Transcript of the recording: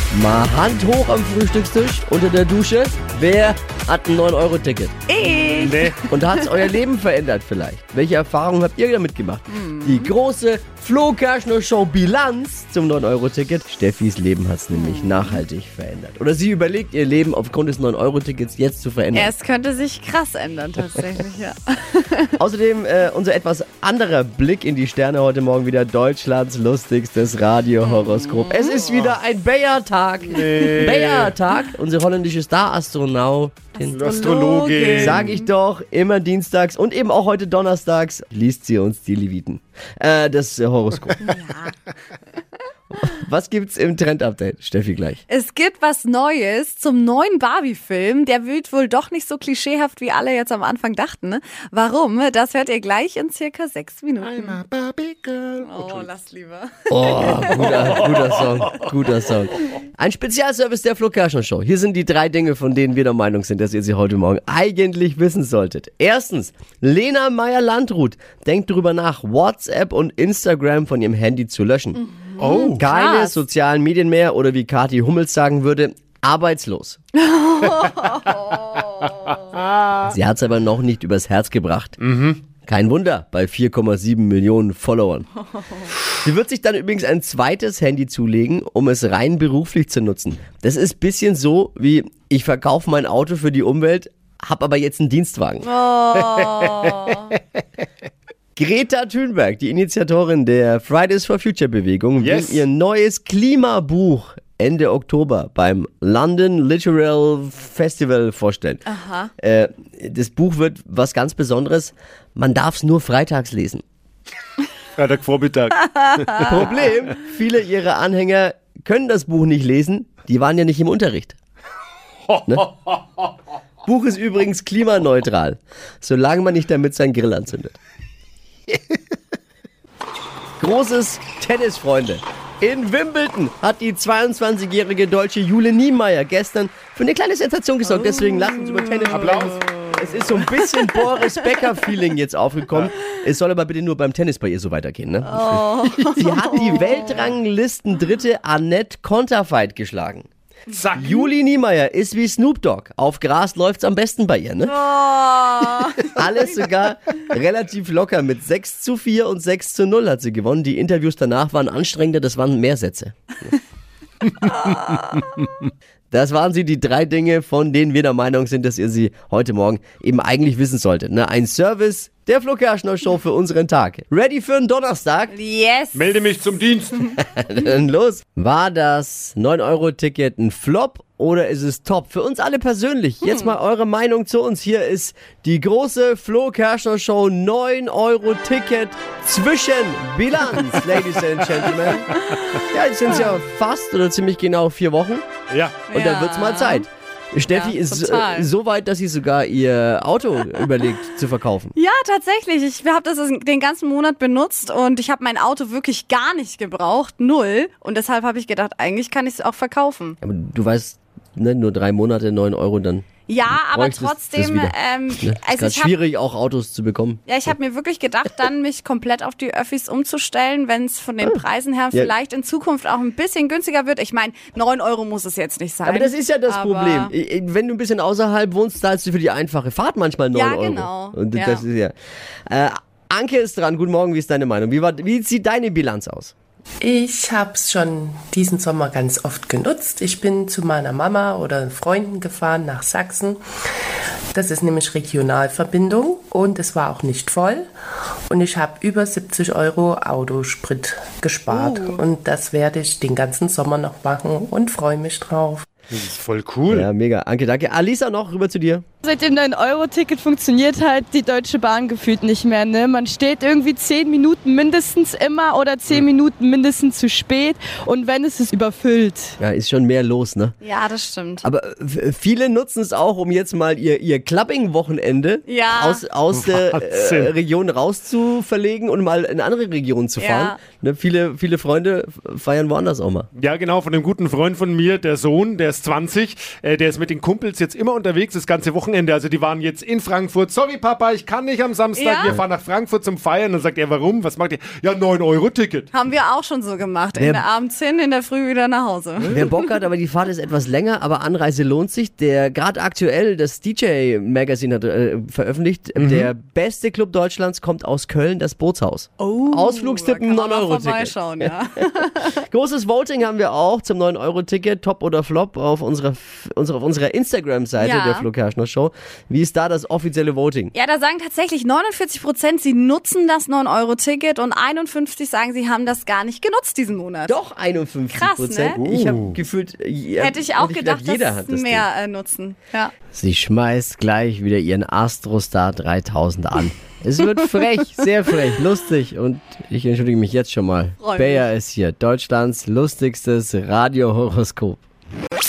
Mal Hand hoch am Frühstückstisch unter der Dusche. Wer hat ein 9-Euro-Ticket? Nee, Und da hat es euer Leben verändert vielleicht. Welche Erfahrungen habt ihr damit gemacht? Die große Flo Kerschner Show Bilanz zum 9-Euro-Ticket. Steffis Leben hat es nämlich nachhaltig verändert. Oder sie überlegt, ihr Leben aufgrund des 9-Euro-Tickets jetzt zu verändern. Es könnte sich krass ändern tatsächlich, ja. Außerdem äh, unser etwas anderer Blick in die Sterne heute Morgen wieder Deutschlands lustigstes Radiohoroskop. Es ist wieder ein Bayer-Tag. Bayer-Tag, unsere holländische Star-Astronautin. Astrologin. Sag ich doch, immer dienstags und eben auch heute donnerstags liest sie uns die Leviten. Äh, das äh, Horoskop. Was gibt's im Trend-Update, Steffi, gleich? Es gibt was Neues zum neuen Barbie-Film. Der wird wohl doch nicht so klischeehaft, wie alle jetzt am Anfang dachten. ne? Warum? Das hört ihr gleich in circa sechs Minuten. Oh, lass lieber. Oh, guter, guter Song, guter Song. Ein Spezialservice der Flo Kerschner Show. Hier sind die drei Dinge, von denen wir der Meinung sind, dass ihr sie heute Morgen eigentlich wissen solltet. Erstens, Lena Meyer-Landrut denkt drüber nach, WhatsApp und Instagram von ihrem Handy zu löschen. Oh, Keine krass. sozialen Medien mehr oder wie Kathi Hummels sagen würde, arbeitslos. Sie hat es aber noch nicht übers Herz gebracht. Kein Wunder bei 4,7 Millionen Followern. Sie wird sich dann übrigens ein zweites Handy zulegen, um es rein beruflich zu nutzen. Das ist bisschen so wie ich verkaufe mein Auto für die Umwelt, hab aber jetzt einen Dienstwagen. Greta Thunberg, die Initiatorin der Fridays for Future Bewegung, Yes. will ihr neues Klimabuch Ende Oktober beim London Literal Festival vorstellen. Aha. Äh, das Buch wird was ganz Besonderes. Man darf es nur freitags lesen. Freitagvormittag. Problem, viele ihrer Anhänger können das Buch nicht lesen, die waren ja nicht im Unterricht. Ne? Buch ist übrigens klimaneutral, solange man nicht damit seinen Grill anzündet. Großes Tennis, Freunde. In Wimbledon hat die 22-jährige deutsche Jule Niemeyer gestern für eine kleine Sensation gesorgt. Deswegen lassen Sie über Tennis Applaus. Es ist so ein bisschen Boris Becker-Feeling jetzt aufgekommen. Es soll aber bitte nur beim Tennis bei ihr so weitergehen. Ne? Sie hat die Weltranglisten-Dritte Annette Konterfeit geschlagen. Zack. Juli Niemeyer ist wie Snoop Dogg. Auf Gras läuft's am besten bei ihr, ne? Alles sogar relativ locker. Mit 6 zu 4 und 6 zu 0 hat sie gewonnen. Die Interviews danach waren anstrengender, das waren mehr Sätze. Das waren sie, die drei Dinge, von denen wir der Meinung sind, dass ihr sie heute Morgen eben eigentlich wissen solltet. Ne? Ein Service der Flo Kerschner Show für unseren Tag. Ready für einen Donnerstag? Yes. Melde mich zum Dienst. Dann los. War das 9-Euro-Ticket ein Flop oder ist es top? Für uns alle persönlich. Hm. Jetzt mal eure Meinung zu uns. Hier ist die große Flo Kerschner Show 9-Euro-Ticket zwischen Bilanz, Ladies and Gentlemen. Ja, jetzt sind es ja fast oder ziemlich genau vier Wochen Ja. und dann Ja. wird's mal Zeit. Steffi Ja, ist äh, total. so weit, dass sie sogar ihr Auto überlegt zu verkaufen. Ja, tatsächlich. Ich habe das den ganzen Monat benutzt und ich habe mein Auto wirklich gar nicht gebraucht, null. Und deshalb habe ich gedacht, eigentlich kann ich es auch verkaufen. Aber du weißt, ne, nur drei Monate, 9 Euro, dann Ja, aber bräuchtest das trotzdem, wieder. ähm, ne, ist also ganz ich habe schwierig, auch Autos zu bekommen. Ja, ich habe mir wirklich gedacht, dann mich komplett auf die Öffis umzustellen, wenn es von den Preisen her Ja. vielleicht in Zukunft auch ein bisschen günstiger wird. Ich meine, 9 Euro muss es jetzt nicht sein. Aber das ist ja das Aber- Problem. I- i- Wenn du ein bisschen außerhalb wohnst, zahlst du für die einfache Fahrt manchmal 9 Ja, Euro. genau. Und Ja. das ist ja. Äh, Anke ist dran. Guten Morgen, wie ist deine Meinung? Wie, war, wie sieht deine Bilanz aus? Ich habe es schon diesen Sommer ganz oft genutzt. Ich bin zu meiner Mama oder Freunden gefahren nach Sachsen. Das ist nämlich Regionalverbindung und es war auch nicht voll. Und ich habe über 70 Euro Autosprit gespart. Und das werde ich den ganzen Sommer noch machen und freue mich drauf. Das ist voll cool. Ja, mega. Anke, danke. Alisa noch, rüber zu dir. Seit dem 9-Euro-Ticket funktioniert halt die Deutsche Bahn gefühlt nicht mehr. Ne? Man steht irgendwie 10 Minuten mindestens immer oder 10 Minuten mindestens zu spät. Und wenn, ist es überfüllt. Ja, ist schon mehr los, ne? Ja, das stimmt. Aber äh, f- viele nutzen es auch, um jetzt mal ihr, ihr Clubbing-Wochenende Ja. aus, aus der Wahnsinn. äh, Region rauszuverlegen und mal in eine andere Region zu Ja. fahren. Ne, viele, viele Freunde f- feiern woanders auch mal. Ja, genau, von einem guten Freund von mir, der Sohn, der ist 20, äh, der ist mit den Kumpels jetzt immer unterwegs, das ganze Wochenende. Also die waren jetzt in Frankfurt. Sorry, Papa, ich kann nicht am Samstag. Ja? Wir fahren nach Frankfurt zum Feiern. Dann sagt er, warum? Was macht ihr? Ja, 9-Euro-Ticket. Haben wir auch schon so gemacht. Wer- In der abends hin, in der Früh wieder nach Hause. Wer Bock hat, aber die Fahrt ist etwas länger, aber Anreise lohnt sich. Der gerade aktuell das DJ Magazine hat äh, veröffentlicht. Mhm. Der beste Club Deutschlands kommt aus Köln, das Bootshaus. Oh, Ausflugstippen, da kann man 9 Euro mal Ticket. vorbeischauen, ja. Großes Voting haben wir auch zum 9-Euro-Ticket, Top oder Flop, auf unserer, F- unserer, auf unserer Instagram-Seite Ja. der Flo Kerschner Show. Wie ist da das offizielle Voting? Ja, da sagen tatsächlich 49 Prozent, sie nutzen das 9-Euro-Ticket und 51 sagen, sie haben das gar nicht genutzt diesen Monat. Doch 51 Krass, Prozent. ne? Ich habe Uh. gefühlt, äh, je- Hätte ich auch gedacht, jeder dass hat es das mehr äh, nutzen. Ja. Sie schmeißt gleich wieder ihren Astrostar 3000 an. Es wird frech, sehr frech, lustig und ich entschuldige mich jetzt schon mal. Freu mich. Bayer ist hier, Deutschlands lustigstes Radiohoroskop.